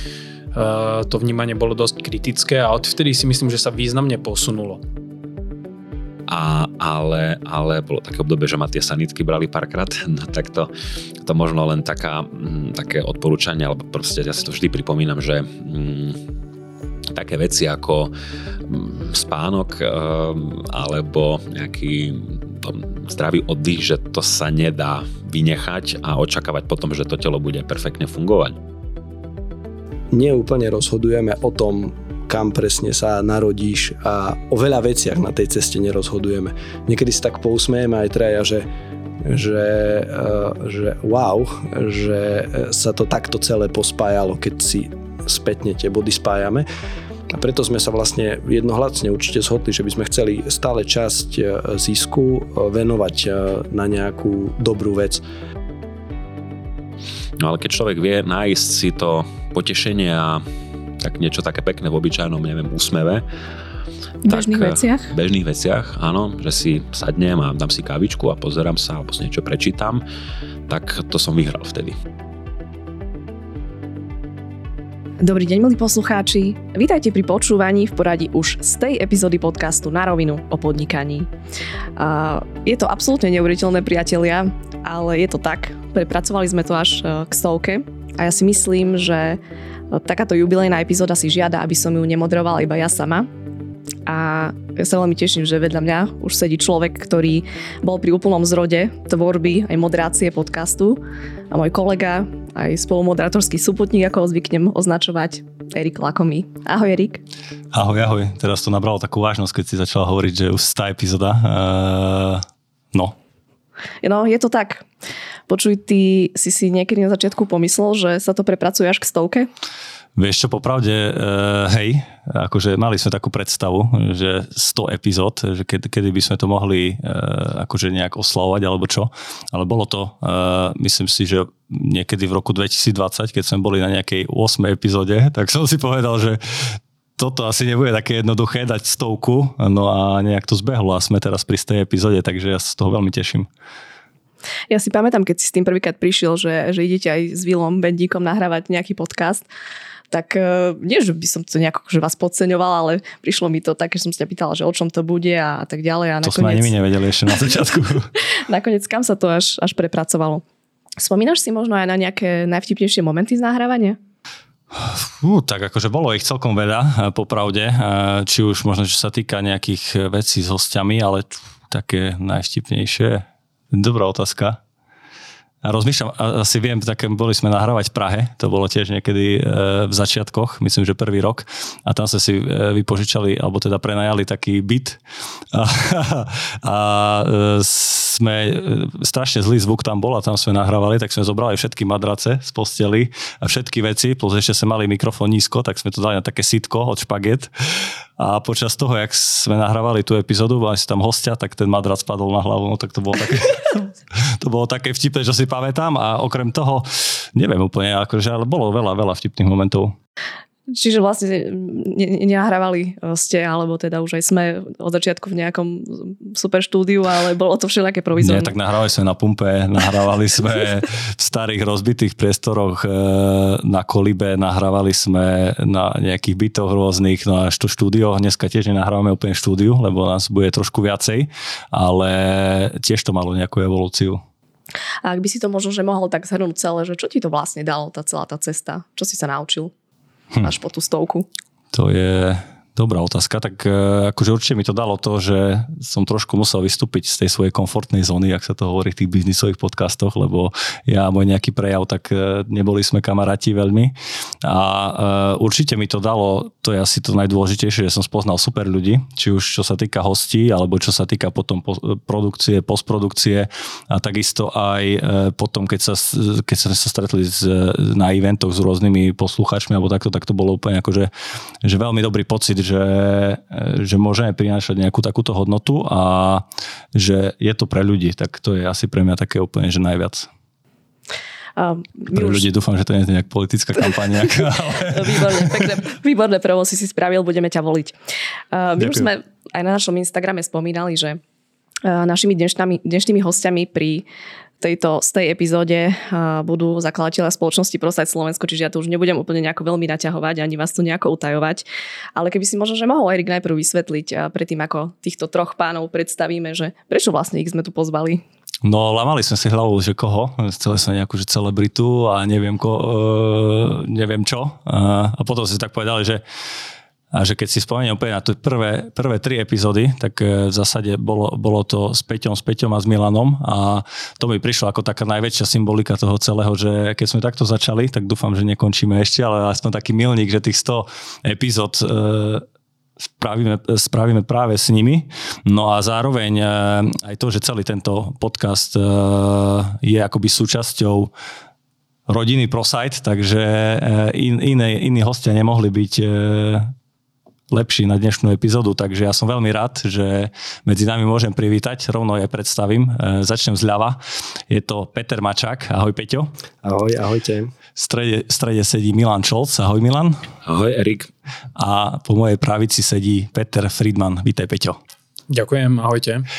to vnímanie bolo dosť kritické a odvtedy si myslím, že sa významne posunulo. A, ale, ale bolo také obdobie, že ma tie sanitky brali párkrát, no tak to, to možno len taká, m, také odporúčanie, alebo proste ja si to vždy pripomínam, že m, také veci ako spánok alebo nejaký zdravý oddych, že to sa nedá vynechať a očakávať potom, že to telo bude perfektne fungovať. Neúplne rozhodujeme o tom, kam presne sa narodíš a o veľa veciach na tej ceste nerozhodujeme. Niekedy si tak pousmejeme aj traja, že že, eh, že wow, že sa to takto celé pospájalo, keď si spätne tie body spájame. A preto sme sa vlastne jednohlasne určite zhodli, že by sme chceli stále časť e, zisku e, venovať e, na nejakú dobrú vec. No ale keď človek vie nájsť si to potešenie a tak niečo také pekné v obyčajnom, neviem, úsmeve, v bežných tak, veciach? V bežných veciach, áno, že si sadnem a dám si kávičku a pozerám sa alebo si niečo prečítam, tak to som vyhral vtedy. Dobrý deň, milí poslucháči. Vítajte pri počúvaní v poradí už z tej epizódy podcastu Na rovinu o podnikaní. Je to absolútne neuveriteľné, priatelia, ale je to tak. Prepracovali sme to až e, k stovke a ja si myslím, že e, takáto jubilejná epizóda si žiada, aby som ju nemodrovala iba ja sama, a ja sa veľmi teším, že vedľa mňa už sedí človek, ktorý bol pri úplnom zrode tvorby aj moderácie podcastu a môj kolega, aj spolumoderátorský súputník, ako ho zvyknem označovať, Erik Lakomy. Ahoj Erik. Ahoj, ahoj. Teraz to nabralo takú vážnosť, keď si začala hovoriť, že už tá epizóda. Uh, no. No, je to tak. Počuj, ty si si niekedy na začiatku pomyslel, že sa to prepracuje až k stovke? Vieš čo, popravde, uh, hej, akože mali sme takú predstavu, že 100 epizód, že kedy, kedy by sme to mohli uh, akože nejak oslavovať alebo čo, ale bolo to, uh, myslím si, že niekedy v roku 2020, keď sme boli na nejakej 8 epizóde, tak som si povedal, že toto asi nebude také jednoduché dať stovku, no a nejak to zbehlo a sme teraz pri tej epizóde, takže ja sa z toho veľmi teším. Ja si pamätám, keď si s tým prvýkrát prišiel, že, že idete aj s Vilom Bendíkom nahrávať nejaký podcast tak uh, nie, že by som to nejako že vás podceňovala, ale prišlo mi to tak, že som sa pýtala, že o čom to bude a, tak ďalej. A to nakoniec, sme ani my nevedeli ešte na začiatku. nakoniec kam sa to až, až prepracovalo. Spomínaš si možno aj na nejaké najvtipnejšie momenty z nahrávania? Fú, tak akože bolo ich celkom veľa, eh, popravde. Eh, či už možno, čo sa týka nejakých vecí s hostiami, ale také najvtipnejšie. Dobrá otázka. A rozmýšľam, asi viem, tak boli sme nahrávať v Prahe, to bolo tiež niekedy e, v začiatkoch, myslím, že prvý rok. A tam sme si e, vypožičali, alebo teda prenajali taký byt. A, a e, sme, strašne zlý zvuk tam bol a tam sme nahrávali, tak sme zobrali všetky madrace z posteli a všetky veci, plus ešte sme mali mikrofón nízko, tak sme to dali na také sitko od špaget. A počas toho, jak sme nahrávali tú epizódu, mali si tam hostia, tak ten madrac spadol na hlavu, no tak to bolo také, to bolo také vtipné, že si pamätám a okrem toho, neviem úplne, akože, ale bolo veľa, veľa vtipných momentov. Čiže vlastne nenahrávali e, ste, alebo teda už aj sme od začiatku v nejakom super štúdiu, ale bolo to všelijaké provizorné. Nie, tak nahrávali sme na pumpe, nahrávali sme v starých rozbitých priestoroch e, na kolibe, nahrávali sme na nejakých bytoch rôznych, no až to štúdio, dneska tiež nenahrávame úplne štúdiu, lebo nás bude trošku viacej, ale tiež to malo nejakú evolúciu. A ak by si to možno, že mohol tak zhrnúť celé, že čo ti to vlastne dalo, tá celá tá cesta? Čo si sa naučil? hm. až po tú stovku? To je Dobrá otázka, tak e, akože určite mi to dalo to, že som trošku musel vystúpiť z tej svojej komfortnej zóny, ak sa to hovorí v tých biznisových podcastoch, lebo ja a môj nejaký prejav, tak e, neboli sme kamaráti veľmi. A e, určite mi to dalo, to je asi to najdôležitejšie, že som spoznal super ľudí, či už čo sa týka hostí, alebo čo sa týka potom produkcie, postprodukcie a takisto aj potom, keď, sa, keď sme sa stretli na eventoch s rôznymi poslucháčmi alebo takto, tak to bolo úplne akože že veľmi dobrý pocit, že, že môžeme prinášať nejakú takúto hodnotu a že je to pre ľudí, tak to je asi pre mňa také úplne, že najviac. Pre už... ľudí dúfam, že to nie je nejak politická kampaň. ale... výborné, pekné, výborné prevo si si spravil, budeme ťa voliť. My Ďakujem. už sme aj na našom Instagrame spomínali, že našimi dnešnými, dnešnými hostiami pri tejto, z tej epizóde budú zakladateľa spoločnosti Prosať Slovensko, čiže ja to už nebudem úplne nejako veľmi naťahovať, ani vás tu nejako utajovať. Ale keby si možno, že mohol Erik najprv vysvetliť predtým, ako týchto troch pánov predstavíme, že prečo vlastne ich sme tu pozvali? No, lamali sme si hlavu, že koho. Chceli sme nejakú že celebritu a neviem, ko, uh, neviem čo. Uh, a potom si tak povedali, že a že keď si spomeniem opäť na tie prvé, prvé tri epizódy, tak e, v zásade bolo, bolo to s Peťom, s Peťom a s Milanom a to mi prišlo ako taká najväčšia symbolika toho celého, že keď sme takto začali, tak dúfam, že nekončíme ešte, ale aspoň taký milník, že tých 100 epizód e, spravíme, spravíme práve s nimi. No a zároveň e, aj to, že celý tento podcast je akoby súčasťou rodiny ProSite, takže in, iné, iní hostia nemohli byť lepší na dnešnú epizódu, takže ja som veľmi rád, že medzi nami môžem privítať, rovno aj predstavím. E, začnem zľava. Je to Peter Mačák. Ahoj Peťo. Ahoj, ahojte. V strede, v strede sedí Milan Čolc. Ahoj Milan. Ahoj Erik. A po mojej pravici sedí Peter Friedman. Vítaj Peťo. Ďakujem, ahojte.